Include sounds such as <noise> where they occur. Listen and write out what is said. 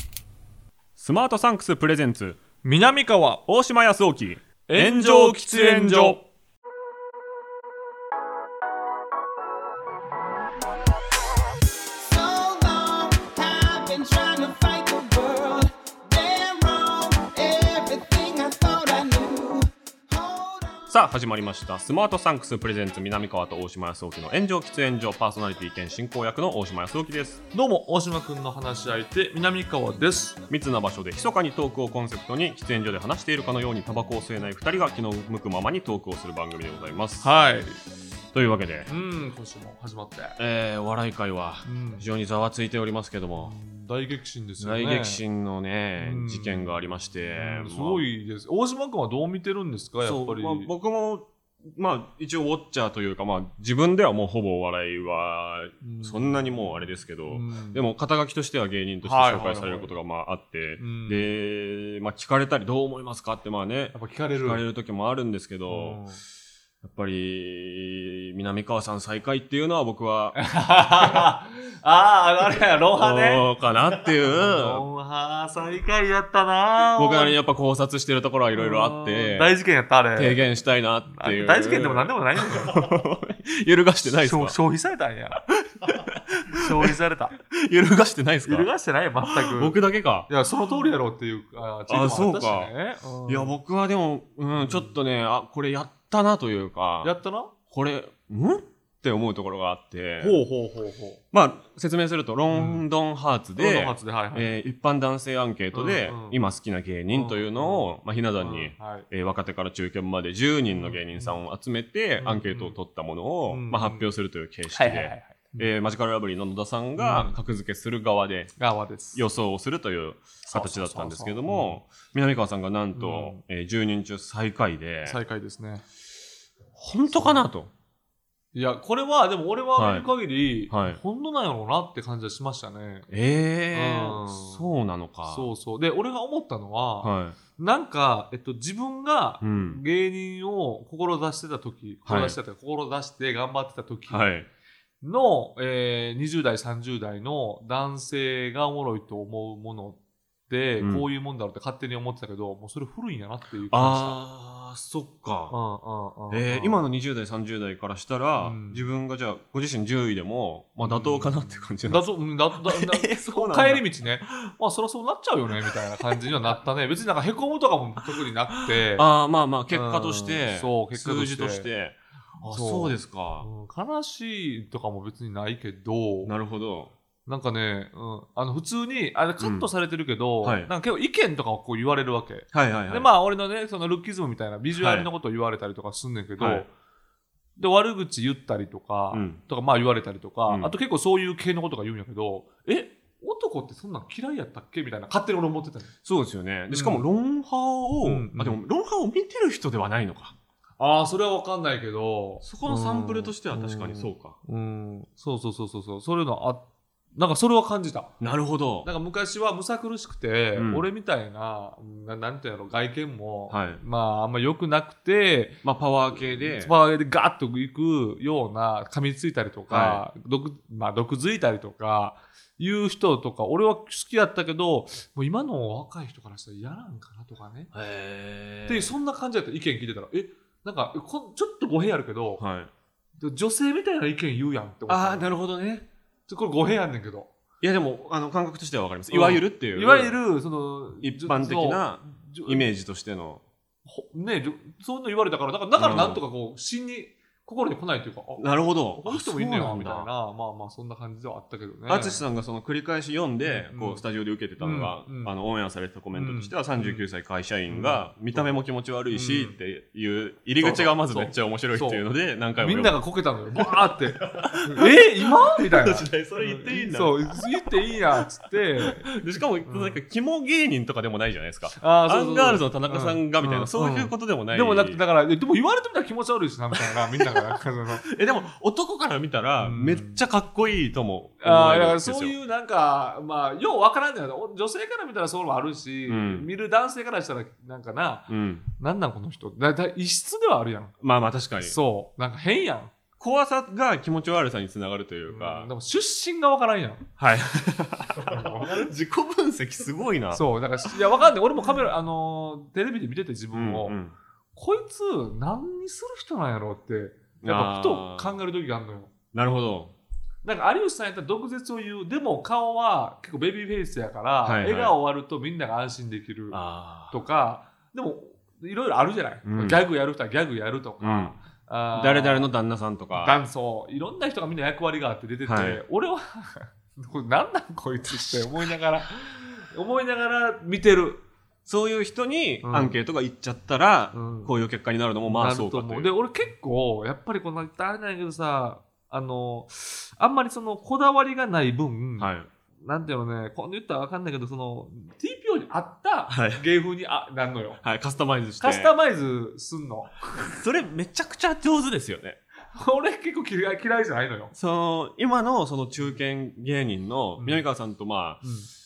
スマートサンクスプレゼンツ、う。南川、大島康沖、炎上喫煙所。 So long, I've been trying to fight the world. Damn wrong, everything I thought I knew. Hold on. さあ、始まりました。スマートサンクスプレゼンツ、南川と大島康沖の炎上喫煙所、パーソナリティ兼進行役の大島康沖です。どうも、大島くんの話し相手、南川です。密な場所で密かにトークをコンセプトに、喫煙所で話しているかのようにタバコを吸えない2人が気の向くままにトークをする番組でございます。はい。というわけで、うん、今週も始まって。えー、お笑い界はうん非常にざわついておりますけども、大激震ですよね。大激震のね、うん事件がありまして、うん。すまあごいです。大島くんはどう見てるんですか、やっぱり。そうまあ僕も、まあ、一応ウォッチャーというか、まあ、自分ではもうほぼお笑いはうんそんなにもうあれですけど、うんでも肩書きとしては芸人としてはい紹介されることがまああって、うんで、まあ、聞かれたりどう思いますかってまあねやっぱ聞かれる。聞かれる時もあるんですけうど、んやっぱり南川さん再会っていうのは僕 <laughs> は <laughs> ああ、あれや、ロンハね。どうかなっていう。 <laughs> ロンハ最下位やったな僕なりにやっぱ考察してるところはいいろいろあって、大事件やった、あれ。提言したいなっていう。あ大事件でも何でもないんだよ。揺るがしてないです消か <laughs> 消費されたん <laughs> や。消費された。揺るがしてないです揺かるがしてないよ、全く。僕だけか。いや、その通りやろうっていう、あーツイートもあったしねうんいや、僕はでも、うん、ちょっとね、あ、これやったなというやか、ったなほこれ、んって思うところがあってう、ほうほうほまあ、説明すると、ロンドンハーツう。で、ロンハーツで、はいはい。えー一般男性アンケートでうんうん、今好きな芸人というのを、まあ、ひな壇にうん、はい。えー若手から中堅まで10人の芸人さんを集めてう、んアンケートを取ったものを、うんまあ、発表するという形式はいはいはで、い。えーマジカルラブリーの野田さんが格付けする側で側です。予想をするという形だったんですけども、南川さんがなんと、えー10人中最下位で、最下位ですね。本当かなと。いや、これは、でも俺は見る限り、はいはいほんのなんやろうなって感じはしましたね。ええうんそうなのか。そうそう。で、俺が思ったのは、はなんか、えっと、自分がい。うん。芸人を志してた時、はい志してた、志して頑張ってた時はい。の、えー20代、30代の男性がおもろいと思うものって、うんこういうもんだろうって勝手に思ってたけど、もうそれ古いんやなっていう感じした。ああ、そっか。あえー、今の20代、30代からしたら、うん自分がじゃあ、ご自身10位でも、まあ妥当かなって感じなんだですぞうんだだだえ <laughs> そうなんだ帰り道ね、まあ、そりゃそうなっちゃうよねみたいな感じにはなったね、別になんかへこむとかも特になくて、ああ、まあまあ、結果としうて、んそう結果とし数て字として。あそうそうですか。うん悲しいとかも別にないけど、なるほど。なんかね、うん、あの普通にあれカットされてるけど、うんはいなんか結構意見とかをこう言われるわけ、はいはいはい。でまあ俺のねそのルッキズムみたいなビジュアルのことを言われたりとかすんねんけど、はいで悪口言ったりとか、うんとかまあ言われたりとか、うんあと結構そういう系のことが言うんやけどえ男ってそんなん嫌いやったっけみたいな勝手に俺思ってたのそうですよね。んでしかも、ロンハーを、うんうんあ、でも、ロンハーを見てる人ではないのか。ああそれは分かんないけどそこのサンプルとしては確かにそうか。うんそうそうそうそうそうそういうのあなんかそれは感じたなるほどな。んか昔はむさ苦しくて、うん俺みたいなななんていうの外見も、はいまああんま良くなくてまあ、パワー系でス。パーでガッといくような噛みついたりとか、毒まあ、毒づいたりとかいう人とか俺は好きやったけどもう今の若い人からしたら嫌なんかなとかね、へでそんな感じだった意見聞いてたらえなんかこちょっと語弊あるけど、はい。女性みたいな意見言うやんって思ったるほどね。ちょこれ語弊あんねんけどいやでも、あの、感覚としてはわかります。うんいわゆるっていう。いわゆるその一般的なじょイメージとしての。ほねじょそんな言われたからだからだからなんとかこう心に心に来ないというかあなるほど。この人もいんねやあみたいな。まあまあそんな感じではあったけどね淳さんがその繰り返し読んで、うんこうスタジオで受けてたのが、うんあのオンエアされてたコメントとしては、うん39歳会社員が、見た目も気持ち悪いし、うんっていう入り口がまずめっちゃ面白いっていうので、何回もみん読ながこけたのよバーって <laughs> え今みたいな時代それ言っていいんだそう言っていいやっつってでしかも、なんか、肝芸人とかでもないじゃないですか。あーアそうそうそうンガールズの田中さんがみたいな、うんそういうことでもない。でもだってだからえでも言われてみたら気持ち悪いしなみたいなみんながなんか <laughs> そのえ、でも、男から見たら、うんめっちゃかっこいいとも思あーえだかるんらですよ。そういうなんかまあようわからんじゃない女性から見たらそういうのもあるし、うん見る男性からしたらなんかなうん。なんなんこの人だだ異質ではあるやんまあまあ確かに。そうなんか変やん怖さが気持ち悪さにつながるというか、うんでも出身がわからんやん。はい自己分析すごいな <laughs> そう、だから、いや、わかんない。俺もカメラ、あのーテレビで見てて自分を、んんこいつ、何にする人なんやろうって、やっぱふと考える時があるのよ。なるほどなんか有吉さんやったら毒舌を言う、でも顔は結構ベビーフェイスやから、はいはい笑顔あるとみんなが安心できるあとか、でもいろいろあるじゃない、うんギャグやる人はギャグやるとか、うんあー誰々の旦那さんとか元祖、いろんな人がみんな役割があって出てて、はい俺は <laughs> これなんなんこいつって思いながら、思いながら見てる。そういう人にうんアンケートがいっちゃったら、うんこういう結果になるのもまあそうかとないうるで俺結構やっぱりこんな誰なんやけどさあのあんまりそのこだわりがない分、はいなんていうのねこんな言ったらわかんないけどその TPO に合ったはい芸風にあなんのよはい、カスタマイズしてカスタマイズすんのそれめちゃくちゃ上手ですよね俺結構嫌い嫌いじゃないのよ、その今のその中堅芸人のうん南川さんとまあ